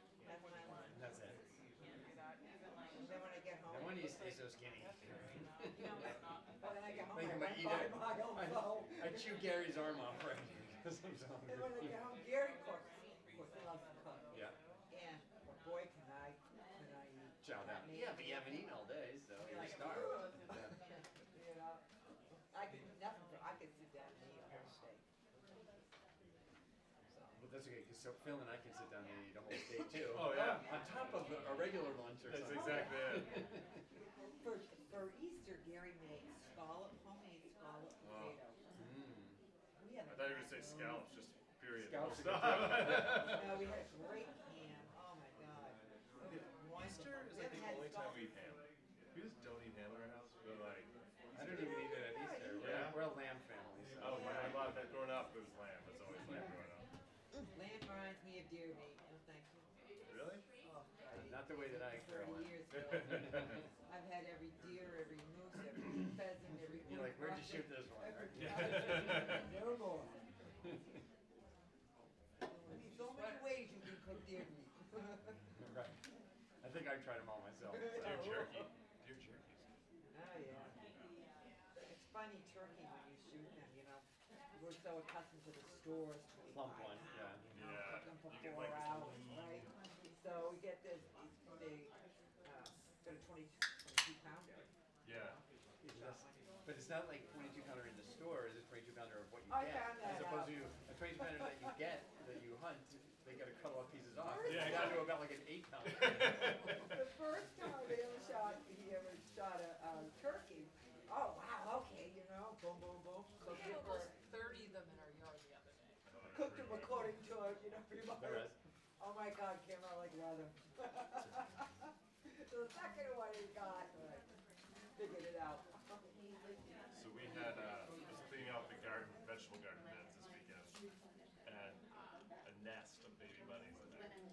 That's my And lunch. that's it. Can't do that, even like, And then when I get home. No wonder you say so skinny. you know, it's not. Well, then I get home, Like, I I'm run gonna eat by it. my own phone. I, I chew Gary's arm off right here because I'm so And when I hungry. get home, Gary cooks, of course, he loves to cook. Yeah. And, well, boy, can I, can I eat. Chow down. Yeah, but you haven't eaten all day, so you're starved. Yeah. You know, I could do nothing, but I could sit down and eat all day. But that's okay, because so Phil and I can sit down and eat a whole day too. Oh, yeah. On top of a a regular lunch or That's something. exactly it. For, for Easter, Gary made scallop, homemade scallop potato. Mm. We had a I thought you were gonna say macaroni. scallops, just period. Scallops Full are stop. No, we had a great ham. Oh my god. It was wonderful. Easter is We like haven't the had only time scallop- we eat ham. We just don't eat ham at our house, but like, I don't even eat it at Easter. We're, Yeah. we're a lamb family, so. oh, when I love that growing up, it was lamb. It's always lamb growing up. Lamb reminds me of deer meat. No, thank you. Really? Oh, God. Not the way that I Thirty grow up. years ago, I've had every deer, every moose, every pheasant, every. You're like, where'd you shoot this one? Every- Yeah. No more. There's so many ways you can cook deer meat. Right. I think I tried them all myself. Deer so. jerky. Deer jerky's Oh, yeah. It's funny turkey when you shoot them, you know. We're so accustomed to the stores. Plump one, yeah. Yeah, Cook them for you get four like this hours, right? So we get this, big, uh, got a 20 22 pounder. Yeah. It's just- But it's not like 22 pounder in the store. It's a 22 pounder of what you I get, found that as opposed out. to a 22 pounder that you get that you hunt. They got to cut all pieces off. Yeah, it's down to exactly. about like an eight pounder. The first time they ever shot, he ever shot a, um, turkey, oh, wow, okay, you know, boom, boom, boom. Cooked it for, thirty of them in our yard the other day. cooked it according to, uh, you know, remote. the rest. Oh my God, came out like leather. The second one he got, but figured it out. So we had uh, was cleaning out the garden, vegetable garden beds this weekend, and a nest of baby bunnies in there.